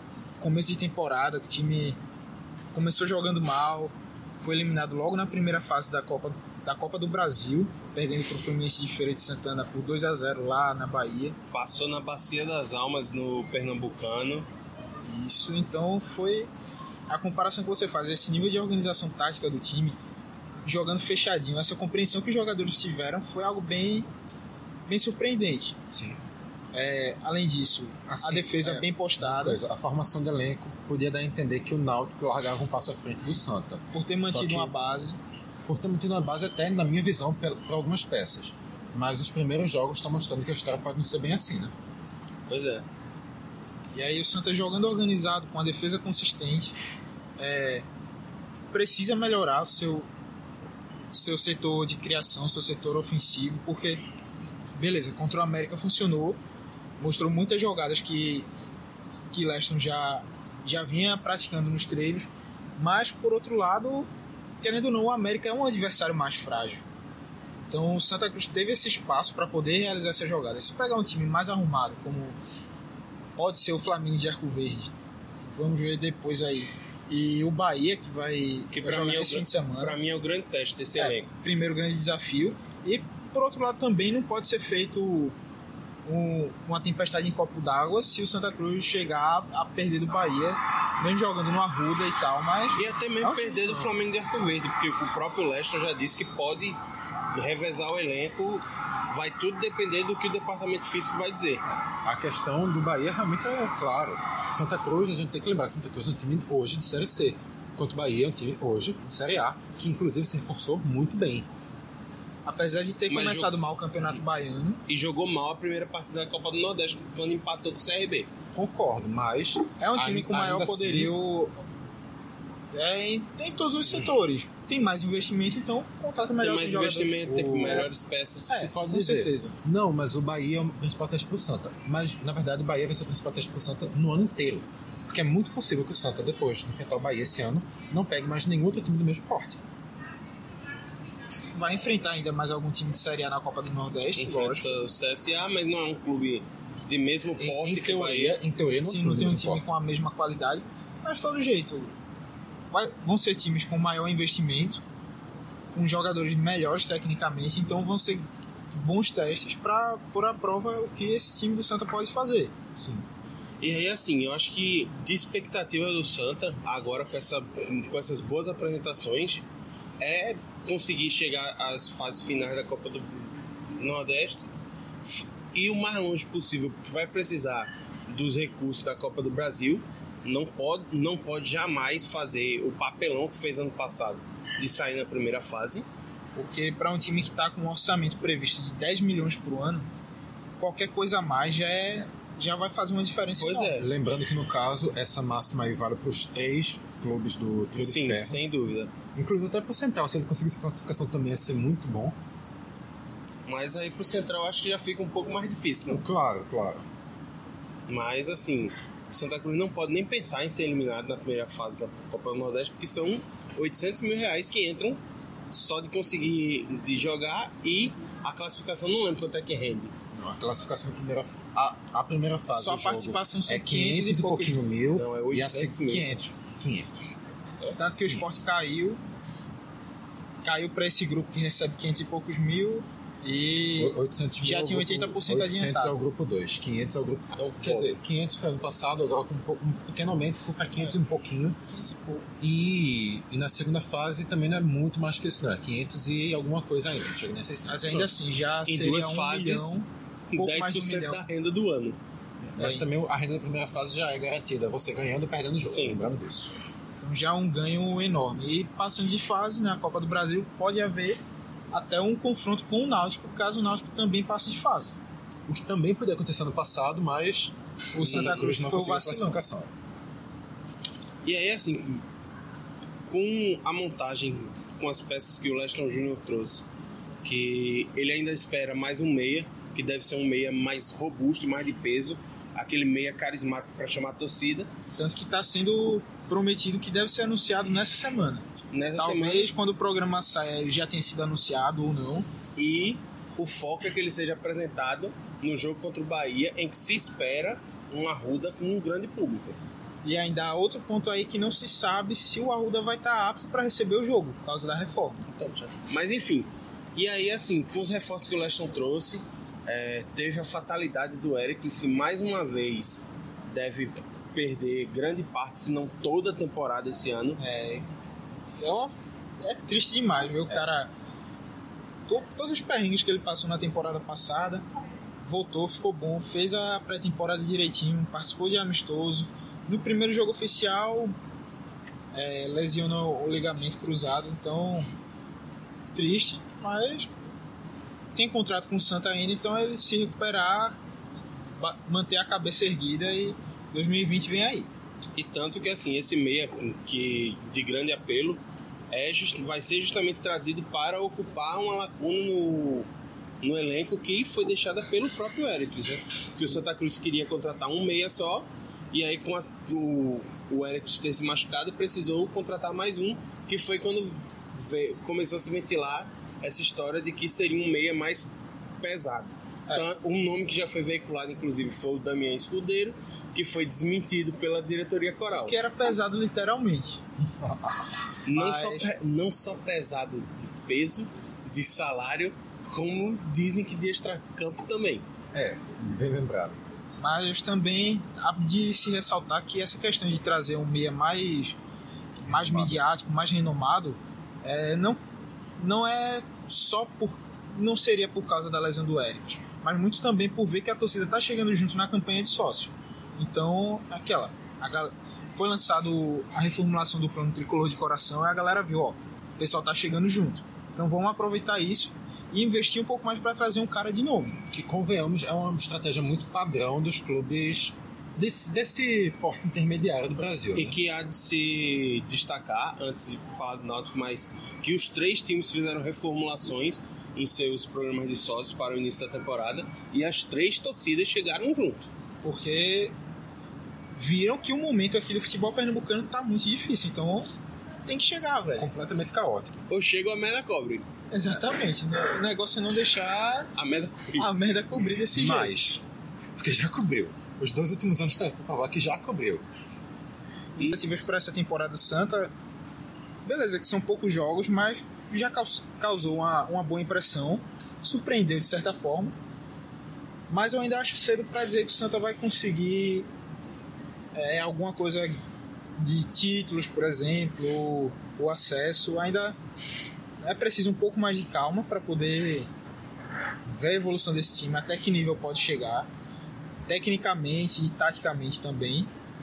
começo de temporada, que o time começou jogando mal, foi eliminado logo na primeira fase da Copa, da Copa do Brasil, perdendo para o Fluminense de Feira de Santana por 2 a 0 lá na Bahia. Passou na Bacia das Almas no Pernambucano. Isso, então foi a comparação que você faz, esse nível de organização tática do time, jogando fechadinho, essa compreensão que os jogadores tiveram foi algo bem, bem surpreendente. Sim. É, além disso, a Assim, defesa é, bem postada, Coisa, a formação do elenco podia dar a entender que o Náutico largava um passo à frente do Santa. por ter mantido que- uma base. Por ter mantido uma base até, na minha visão, para algumas peças. Mas os primeiros jogos estão mostrando que a história pode não ser bem assim, né? Pois é. E aí o Santa jogando organizado, com a defesa consistente, é, precisa melhorar o seu, seu setor de criação, seu setor ofensivo, porque, beleza, contra o América funcionou, mostrou muitas jogadas que, que Leston já, já vinha praticando nos treinos, mas por outro lado, querendo ou não, o América é um adversário mais frágil. Então o Santa Cruz teve esse espaço para poder realizar essa jogada. Se pegar um time mais arrumado, como pode ser o Flamengo de Arco Verde. Vamos ver depois aí. E o Bahia, que vai, Que vai jogar mim, é o, esse fim de semana. pra mim é o grande teste desse É, elenco. primeiro grande desafio. E, por outro lado, também não pode ser feito um- uma tempestade em copo d'água se o Santa Cruz chegar a perder do Bahia, mesmo jogando no Arruda e tal, mas... E até mesmo Nossa, perder do. Flamengo de Arco Verde, porque o próprio Leston já disse que pode revezar o elenco. Vai tudo depender do que o departamento físico vai dizer. A questão do Bahia realmente é claro. Santa Cruz, a gente tem que lembrar que Santa Cruz é um time hoje de Série C. Enquanto o Bahia é um time hoje de Série A, que inclusive se reforçou muito bem. Apesar de ter Mas começado mal o Campeonato Baiano, E jogou mal a primeira partida da Copa do Nordeste, quando empatou com o CRB. Concordo, mas. é um time com maior assim, poderio é, em, em todos os setores. Tem mais investimento, então contrata Tem melhor mais com jogadores. investimento, tem O- melhores peças. É, se pode com dizer. certeza. Não, mas o Bahia é o principal teste pro Santa. Mas, na verdade, o Bahia vai ser o principal teste pro Santa no ano inteiro. Porque é muito possível que o Santa, depois de enfrentar o Bahia esse ano, não pegue mais nenhum outro time do mesmo porte. Vai enfrentar ainda mais algum time de Série A na Copa do Nordeste, lógico. Enfrenta o CSA, mas não é um clube de mesmo Em, porte em que o Bahia. teoria, em teoria, não, Sim, não tem um time porte. com a mesma qualidade, mas de todo jeito. Vão ser times com maior investimento, com jogadores melhores tecnicamente, então vão ser bons testes para pôr à prova o que esse time do Santa pode fazer. Sim. E aí, assim, eu acho que de expectativa do Santa, agora com, essa, com essas boas apresentações, é conseguir chegar às fases finais da Copa do Nordeste e o mais longe possível, porque vai precisar dos recursos da Copa do Brasil. Não pode, não pode jamais fazer o papelão que fez ano passado de sair na primeira fase. Porque para um time que está com um orçamento previsto de 10 milhões por ano, qualquer coisa a mais já, é, já vai fazer uma diferença. Pois enorme. é. Lembrando que, no caso, essa máxima aí vale para os três clubes do Trio de Sim, Ferro. sem dúvida. Inclusive até pro Central, se ele conseguisse classificação também ia ser muito bom. Mas aí pro Central acho que já fica um pouco mais difícil, né? Claro, claro. Mas assim, o Santa Cruz não pode nem pensar em ser eliminado na primeira fase da Copa do Nordeste, porque são 800 mil reais que entram só de conseguir de jogar e a classificação não lembro quanto é que rende. Não, a classificação da primeira, a, a primeira fase Só do a jogo participação são é 500 500 e e poucos pouquinho mil. Não, é e a 800 mil. 500. 500. Tanto que o esporte caiu. Caiu para esse grupo que recebe 500 e poucos mil. E 800 mil já é tinha grupo- 80% 800 adiantado. é o grupo 2, 500 é o grupo... Então, quer dizer, 500 foi ano passado, agora com um, pouco, um pequeno aumento, ficou para 500 e um pouquinho. E, e na segunda fase também não é muito mais que isso, não é 500 e alguma coisa ainda, não chega nem a 600. mas ainda assim já Em seria duas um fases, milhão, um pouco mais de um 10% milhão. da renda do ano. Mas também a renda da primeira fase já é garantida, você ganhando e perdendo o jogo, Sim. lembrando disso. Então já é um ganho enorme. E passando de fase na Copa do Brasil, pode haver até um confronto com o Náutico, caso o Náutico também passe de fase. O que também poderia acontecer no passado, mas O Santa Cruz não conseguiu classificação. E aí, assim, com a montagem, com as peças que o Leston Júnior trouxe, que ele ainda espera mais um meia, que deve ser um meia mais robusto, mais de peso, aquele meia carismático para chamar a torcida. Tanto que está sendo prometido que deve ser anunciado nessa semana. Nessa Talvez quando o programa saia ele já tenha sido anunciado ou não. semana. E o foco é que ele seja apresentado no jogo contra o Bahia, em que se espera uma Arruda com um grande público. E ainda há outro ponto aí que não se sabe se o Arruda vai estar apto para receber o jogo, por causa da reforma. Mas enfim, e aí assim, com os reforços que o Leston trouxe, é, teve a fatalidade do Ericles, que mais uma vez deve perder grande parte, se não toda a temporada esse ano. É, é, uma- é triste demais ver o cara. to- todos os perrengues que ele passou na temporada passada, voltou, ficou bom, fez a pré-temporada direitinho, participou de amistoso. No primeiro jogo oficial, é, lesionou o ligamento cruzado, então triste, mas tem contrato com o Santa ainda, então ele se recuperar, manter a cabeça erguida e 2020 vem aí. E tanto que assim, esse meia que de grande apelo é just, vai ser justamente trazido para ocupar uma lacuna no, no elenco que foi deixada pelo próprio Ericles, né? Que o Santa Cruz queria contratar um meia só, e aí com as- o, o ter se machucado, precisou contratar mais um, que foi quando ve- começou a se ventilar essa história de que seria um meia mais pesado. Então, um nome que já foi veiculado, inclusive, foi o Damião Escudeiro, que foi desmentido pela diretoria coral. Que era pesado literalmente. Não, Mas- só, não só pesado de peso, de salário, como dizem que de extracampo também. É, bem lembrado. Mas também há de se ressaltar que essa questão de trazer um meia mais, mais midiático, mais renomado, é, não, não é só por. não seria por causa da lesão do Eric, mas muito também por ver que a torcida está chegando junto na campanha de sócio. Então, aquela. a gal- foi lançado a reformulação do plano tricolor de coração e a galera viu, ó, o pessoal tá chegando junto. Então vamos aproveitar isso e investir um pouco mais para trazer um cara de novo. Que, convenhamos, é uma estratégia muito padrão dos clubes desse, desse porte intermediário do Brasil. E né? que há de se destacar, antes de falar do Náutico, mas que os três times fizeram reformulações em seus programas de sócios para o início da temporada e as três torcidas chegaram junto. porque viram que o momento aqui do futebol pernambucano tá muito difícil, então tem que chegar, velho. Completamente caótico. Ou chega a merda cobre. Exatamente. O negócio é não deixar A merda cobre. a merda cobrir desse jeito. Mas, porque já cobriu. Os dois últimos anos tá provar que já cobriu. Iniciativas para essa temporada santa, beleza, que são poucos jogos, mas já caus- causou uma, uma boa impressão, surpreendeu de certa forma. Mas eu ainda acho cedo para dizer que o Santa vai conseguir é, alguma coisa de títulos, por exemplo, ou acesso. Ainda é preciso um pouco mais de calma para poder ver a evolução desse time, até que nível pode chegar, tecnicamente e taticamente também.